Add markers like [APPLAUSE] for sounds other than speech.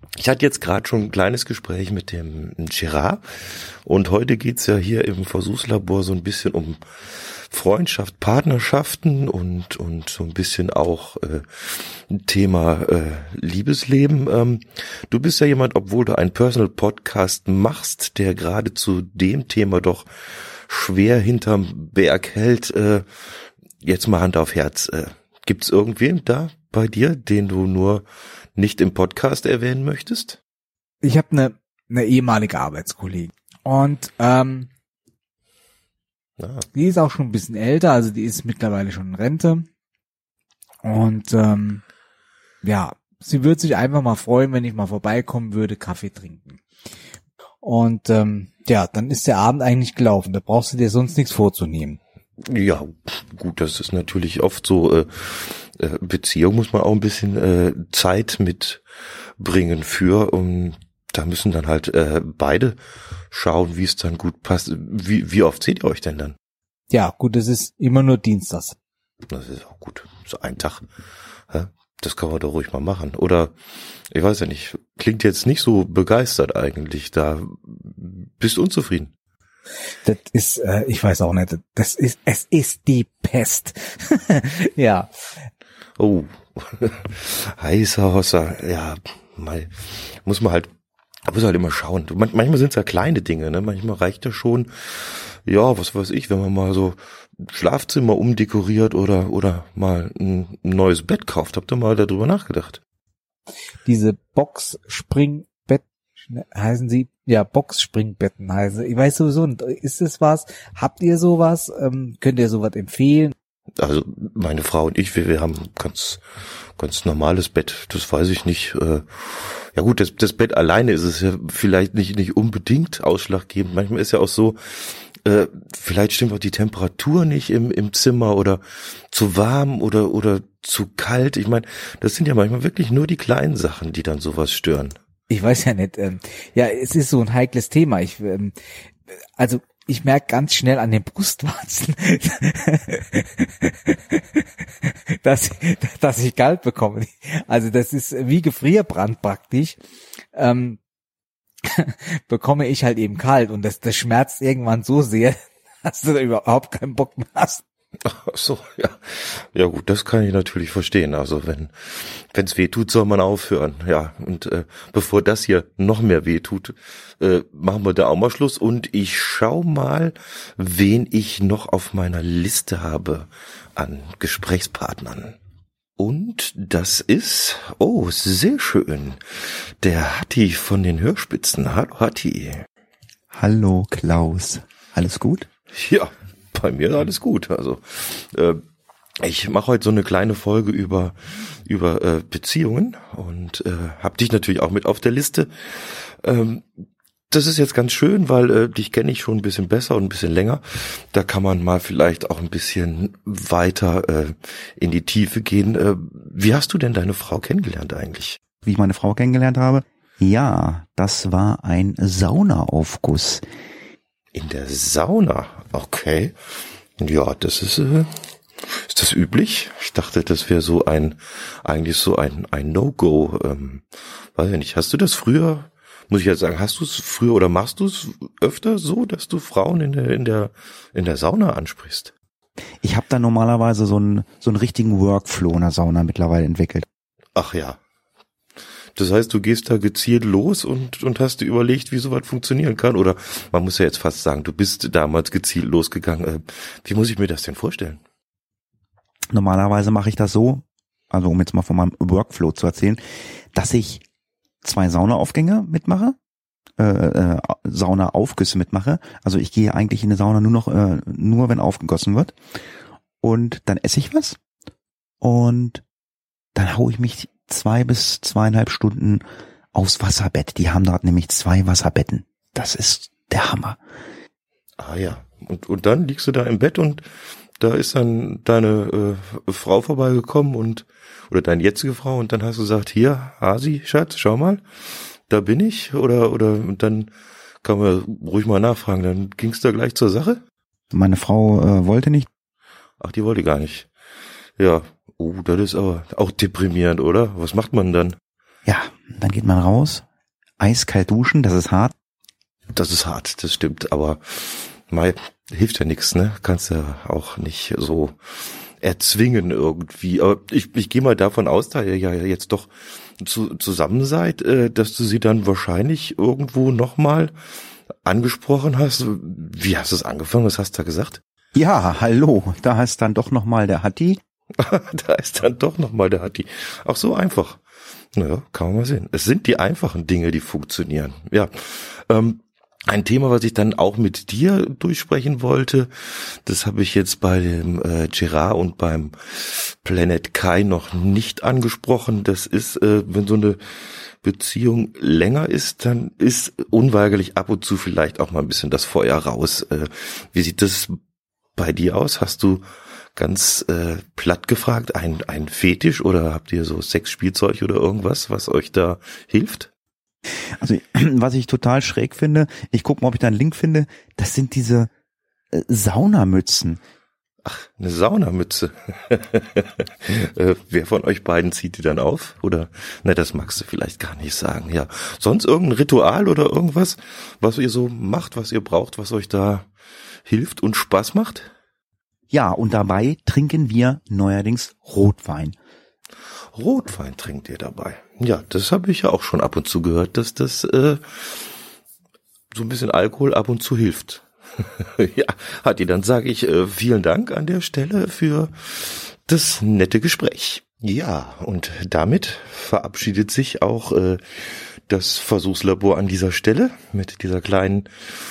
ich hatte jetzt gerade schon ein kleines Gespräch mit dem Gerard und heute geht's ja hier im Versuchslabor so ein bisschen um Freundschaft, Partnerschaften und, und so ein bisschen auch äh, Thema äh, Liebesleben. Ähm, du bist ja jemand, obwohl du einen Personal Podcast machst, der gerade zu dem Thema doch schwer hinterm Berg hält. Äh, jetzt mal Hand auf Herz. Äh, Gibt es irgendwen da bei dir, den du nur nicht im Podcast erwähnen möchtest? Ich habe eine ne ehemalige Arbeitskollegin und ähm, Ah. Die ist auch schon ein bisschen älter, also die ist mittlerweile schon in Rente. Und ähm, ja, sie würde sich einfach mal freuen, wenn ich mal vorbeikommen würde, Kaffee trinken. Und ähm, ja, dann ist der Abend eigentlich gelaufen. Da brauchst du dir sonst nichts vorzunehmen. Ja, gut, das ist natürlich oft so. Äh, äh Beziehung muss man auch ein bisschen äh, Zeit mitbringen für, um da müssen dann halt äh, beide schauen, wie es dann gut passt. Wie, wie oft seht ihr euch denn dann? Ja, gut, es ist immer nur Dienstags. Das ist auch gut. So ein Tag. Das kann man doch ruhig mal machen. Oder ich weiß ja nicht, klingt jetzt nicht so begeistert eigentlich. Da bist du unzufrieden. Das ist, äh, ich weiß auch nicht, das ist, es ist die Pest. [LAUGHS] ja. Oh, [LAUGHS] heißer Hosser, ja, mal, muss man halt muss halt immer schauen. Manchmal sind es ja kleine Dinge, ne? Manchmal reicht ja schon, ja, was weiß ich, wenn man mal so Schlafzimmer umdekoriert oder, oder mal ein, neues Bett kauft. Habt ihr mal darüber nachgedacht? Diese Box-Springbett heißen sie, ja, Box-Springbetten heißen. Ich weiß sowieso nicht, ist es was? Habt ihr sowas? Ähm, könnt ihr sowas empfehlen? Also meine Frau und ich, wir, wir haben ganz ganz normales Bett. Das weiß ich nicht. Äh, ja gut, das, das Bett alleine ist es ja vielleicht nicht nicht unbedingt ausschlaggebend. Manchmal ist ja auch so, äh, vielleicht stimmt auch die Temperatur nicht im im Zimmer oder zu warm oder oder zu kalt. Ich meine, das sind ja manchmal wirklich nur die kleinen Sachen, die dann sowas stören. Ich weiß ja nicht. Ähm, ja, es ist so ein heikles Thema. Ich ähm, also ich merke ganz schnell an den Brustwarzen, [LAUGHS] dass, dass ich kalt bekomme. Also das ist wie Gefrierbrand praktisch. Ähm, [LAUGHS] bekomme ich halt eben kalt und das, das schmerzt irgendwann so sehr, [LAUGHS] dass du da überhaupt keinen Bock mehr hast, Ach so, ja. Ja gut, das kann ich natürlich verstehen. Also wenn wenn's weh tut, soll man aufhören. Ja, und äh, bevor das hier noch mehr weh tut, äh, machen wir da auch mal Schluss und ich schau mal, wen ich noch auf meiner Liste habe an Gesprächspartnern. Und das ist, oh, sehr schön, der Hatti von den Hörspitzen. Hallo Hatti. Hallo Klaus. Alles gut? Ja, bei mir alles gut. Also äh, ich mache heute so eine kleine Folge über über äh, Beziehungen und äh, habe dich natürlich auch mit auf der Liste. Ähm, das ist jetzt ganz schön, weil äh, dich kenne ich schon ein bisschen besser und ein bisschen länger. Da kann man mal vielleicht auch ein bisschen weiter äh, in die Tiefe gehen. Äh, wie hast du denn deine Frau kennengelernt eigentlich? Wie ich meine Frau kennengelernt habe? Ja, das war ein Saunaaufguss. In der Sauna? Okay. Ja, das ist, äh, ist das üblich? Ich dachte, das wäre so ein, eigentlich so ein, ein No-Go. Ähm, weiß ich nicht. Hast du das früher, muss ich jetzt sagen, hast du es früher oder machst du es öfter so, dass du Frauen in der, in der, in der Sauna ansprichst? Ich habe da normalerweise so einen, so einen richtigen Workflow in der Sauna mittlerweile entwickelt. Ach ja, das heißt, du gehst da gezielt los und, und hast dir überlegt, wie sowas funktionieren kann. Oder man muss ja jetzt fast sagen, du bist damals gezielt losgegangen. Äh, wie muss ich mir das denn vorstellen? Normalerweise mache ich das so, also um jetzt mal von meinem Workflow zu erzählen, dass ich zwei Saunaaufgänge mitmache, äh, äh, Saunaaufgüsse mitmache. Also ich gehe eigentlich in eine Sauna nur noch, äh, nur wenn aufgegossen wird. Und dann esse ich was und dann hau ich mich zwei bis zweieinhalb Stunden aufs Wasserbett. Die haben dort nämlich zwei Wasserbetten. Das ist der Hammer. Ah ja. Und, und dann liegst du da im Bett und da ist dann deine äh, Frau vorbeigekommen und oder deine jetzige Frau und dann hast du gesagt, hier, Hasi, Schatz, schau mal, da bin ich oder oder und dann kann man ruhig mal nachfragen, dann ging's da gleich zur Sache? Meine Frau äh, wollte nicht. Ach, die wollte gar nicht. Ja, Oh, das ist aber auch deprimierend, oder? Was macht man dann? Ja, dann geht man raus, eiskalt duschen, das ist hart. Das ist hart, das stimmt, aber mal hilft ja nichts, ne? Kannst ja auch nicht so erzwingen irgendwie. Aber ich, ich gehe mal davon aus, da ihr ja jetzt doch zu, zusammen seid, äh, dass du sie dann wahrscheinlich irgendwo nochmal angesprochen hast. Wie hast du es angefangen? Was hast du da gesagt? Ja, hallo, da ist dann doch nochmal der Hatti. [LAUGHS] da ist dann doch nochmal der Hatti. Auch so einfach. Naja, kann man mal sehen. Es sind die einfachen Dinge, die funktionieren. Ja. Ähm, ein Thema, was ich dann auch mit dir durchsprechen wollte, das habe ich jetzt bei dem äh, Gerard und beim Planet Kai noch nicht angesprochen. Das ist, äh, wenn so eine Beziehung länger ist, dann ist unweigerlich ab und zu vielleicht auch mal ein bisschen das Feuer raus. Äh, wie sieht das bei dir aus? Hast du ganz äh, platt gefragt, ein, ein Fetisch oder habt ihr so Sexspielzeug oder irgendwas, was euch da hilft? Also [CLEARS THROAT] was ich total schräg finde, ich gucke mal, ob ich da einen Link finde, das sind diese äh, Saunamützen. Ach, eine Saunamütze. [LAUGHS] äh, wer von euch beiden zieht die dann auf? Oder, ne, das magst du vielleicht gar nicht sagen, ja. Sonst irgendein Ritual oder irgendwas, was ihr so macht, was ihr braucht, was euch da hilft und Spaß macht? Ja, und dabei trinken wir neuerdings Rotwein. Rotwein trinkt ihr dabei. Ja, das habe ich ja auch schon ab und zu gehört, dass das äh, so ein bisschen Alkohol ab und zu hilft. [LAUGHS] ja, Hatti, dann sage ich äh, vielen Dank an der Stelle für das nette Gespräch. Ja, und damit verabschiedet sich auch äh, das Versuchslabor an dieser Stelle mit dieser kleinen